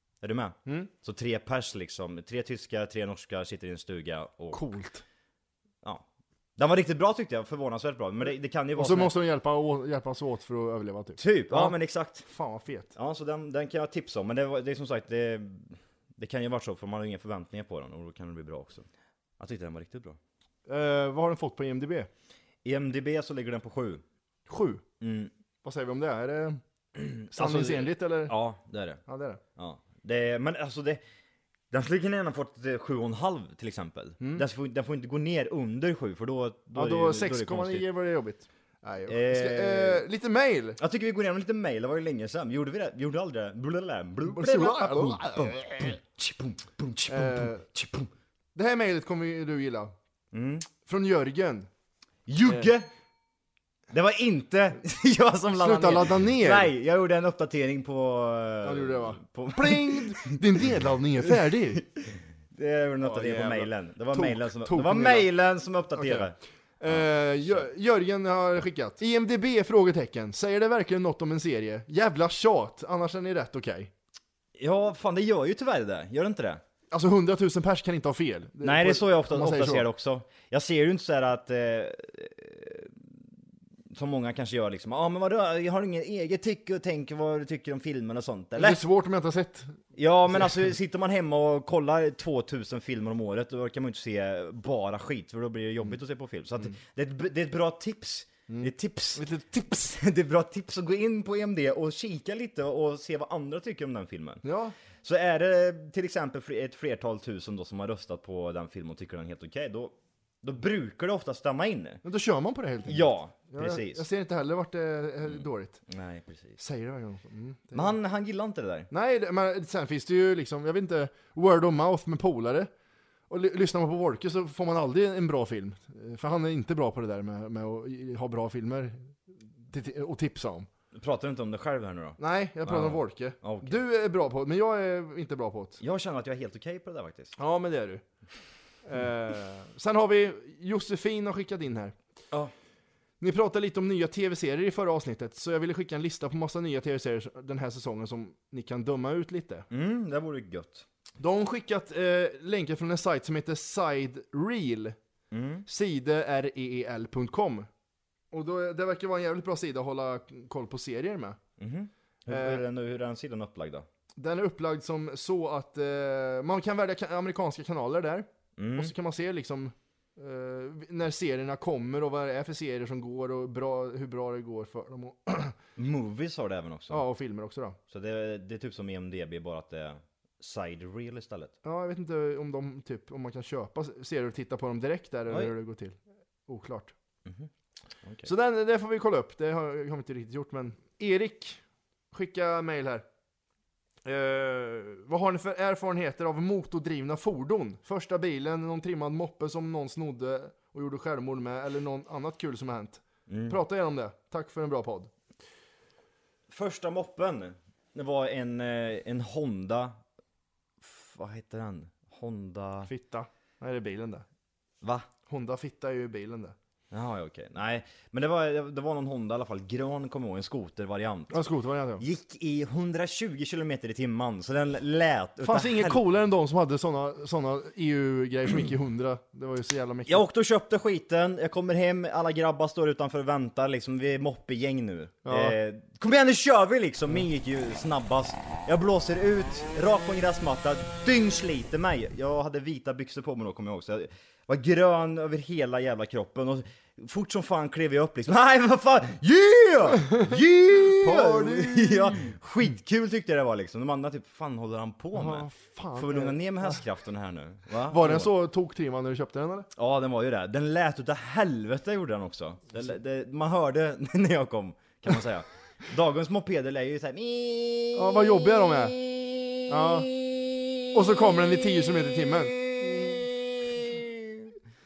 Är du med? Så tre pers liksom. Tre tyskar, tre norskar sitter i en stuga och Coolt. Ja. Den var riktigt bra tyckte jag, förvånansvärt bra. Men det, det kan ju vara Och så som en- måste de hjälpa, å- hjälpas åt för att överleva typ. Typ, ja, Ja. men exakt. Fan vad fet. Ja, så den, den kan jag tipsa om. Men det, var, det är som sagt, det, det kan ju vara så för man har inga förväntningar på den och då kan den bli bra också. Jag tyckte den var riktigt bra. Eh, vad har den fått på IMDB? I MDB så ligger den på 7. Sju. Mm. Vad säger vi om det? Är Alltså, det sanningsenligt eller? Ja. Ja, det är det. det är det. Ja. det men alltså det... Den skulle kunna gärna fått eh, 7,5 till exempel. Den, får, den får inte gå ner under 7 för då... då Mm. Ja, är det ju- då är det konstigt. 6,9 var det jobbigt. Nej, jag Eh. ska, eh, lite mail! Jag tycker vi går igenom lite mail, det var ju länge sedan. Gjorde vi det? Vi gjorde aldrig det? Blablabla, blablabla, boom, boom, boom, boom, Eh. boom, boom. Det här mejlet kommer ju du gilla. Från Jörgen. Mm. Jugge! Det var inte jag som laddade Sluta ladda ner! Nej, jag gjorde en uppdatering på... Ja, du gjorde det, va? På, Pling! Din nedladdning är färdig! jag gjorde en uppdatering Åh, på jävlar. mailen. Det var Tok- mailen som, tok det var mina. mailen som uppdaterade. Eh, Jö- Jörgen har skickat. IMDB? frågetecken. Säger det verkligen något om en serie? Jävla tjat, annars är ni rätt okej. Ja, fan det gör ju tyvärr det där. Gör det inte det? Alltså 100 000 pers kan inte ha fel. Nej, det är så jag ofta, om man säger ofta så. ser det också. Jag ser ju inte så här att... Eh, eh, som många kanske gör liksom. Ja, ah, men vadå? Jag har ingen eget tycke och tänker vad du tycker om filmen och sånt, Det är eller? svårt om jag inte har sett. Ja, men alltså sitter man hemma och kollar 2000 filmer om året, då kan man ju inte se bara skit, för då blir det jobbigt att se på film. Så att, Mm. det, är ett, b- det är ett bra tips. Det är ett tips. Ett litet tips. Det är ett bra tips att gå in på EMD och kika lite och se vad andra tycker om den filmen. Ja, Så är det till exempel fl- ett flertal tusen då som har röstat på den filmen och tycker den är helt okej, då, då brukar det ofta stämma in. men då kör man på det helt enkelt. Ja, Ja, Jag, precis. Mm. jag ser inte heller vart det är dåligt. Nej, precis. Säger det verkligen något. Mm, det... Men han, han gillar inte det där. Nej, det, men sen finns det ju liksom, jag vet inte, word of mouth med polare. Och ly- lyssnar man på Wolke så får man aldrig en bra film. Eh, För han är inte bra på det där med, med att i- ha bra filmer till- och tipsa om. Pratar du inte om det själv här nu då? Nej, jag pratar Ah. om Wolke. Okej. Du är bra på det, men jag är inte bra på det. Jag känner att jag är helt okej på det där faktiskt. Ja, men det är du. Eh, sen har vi Josefin har skickat in här. Ja. Ni pratade lite om nya tv-serier i förra avsnittet, så jag ville skicka en lista på massa nya tv-serier den här säsongen som ni kan döma ut lite. Mm, det vore gött. De har skickat eh, länkar från en sajt som heter Sidereel. Mm. Sidereel.com. Och då, det verkar vara en jävligt bra sida att hålla koll på serier med. Mhm. Hur, Eh. hur, är den, hur är den sidan upplagd då? Den är upplagd som så att eh, man kan välja ka- amerikanska kanaler där. Mm. Och så kan man se liksom eh, när serierna kommer och vad det är för serier som går och bra, hur bra det går för dem. Och, Movies har det även också. ja, och filmer också då. Så det, det är typ som IMDB, bara att det är side reel istället. Ja, jag vet inte om de typ, om man kan köpa serier och titta på dem direkt där eller Oj. hur det går till. Oklart. Mhm. Okej. Så den, det får vi kolla upp. Det har har vi inte riktigt gjort, men Erik, skicka mail här. Eh, vad har ni för erfarenheter av motordrivna fordon? Första bilen, någon trimmad moppe som någon snodde och gjorde självmord med, eller någon annat kul som har hänt. Prata gärna om det. Tack för en bra podd. Första moppen, det var en, eh, en Honda... F- Vad heter den? Honda... Fitta. Nej, det är bilen det. Va? Honda Fitta är ju bilen det. Jaha, ja, okej. Nej, men det var, det var någon Honda i alla fall. Grön kommer jag ihåg, en skotervariant. Ja, skotervariant ja. Gick i 120 km i timmen, så den lät utav Fanns det inget hel- coolare än de som hade såna, såna EU-grejer som gick i 100? Det var ju så jävla mäktigt. Jag åkte och köpte skiten, jag kommer hem, alla grabbar står utanför och väntar liksom, vi är moppegäng nu. Ja. Eh, kom igen nu kör vi liksom! Min gick ju snabbast. Jag blåser ut, rakt på en gräsmatta, dyngsliter mig. Jag hade vita byxor på mig då kommer jag ihåg, så jag Var grön över hela jävla kroppen och fort som fan klev jag upp liksom. Nej vad fan! Yeah! Yeah! Party! ja, skitkul tyckte jag det var liksom. De andra typ, fan håller han på med? Ja, fan. Får vi lugna ner med hästkraften här nu? Va? Var den så toktrimmad när du köpte den eller? Ja den var ju det. Den lät utav helvete gjorde den också. Det, det, man hörde när jag kom kan man säga. Dagens mopeder lär ju såhär... Ja, vad jobbiga de är. Ja. Och så kommer den i 10 km i timmen.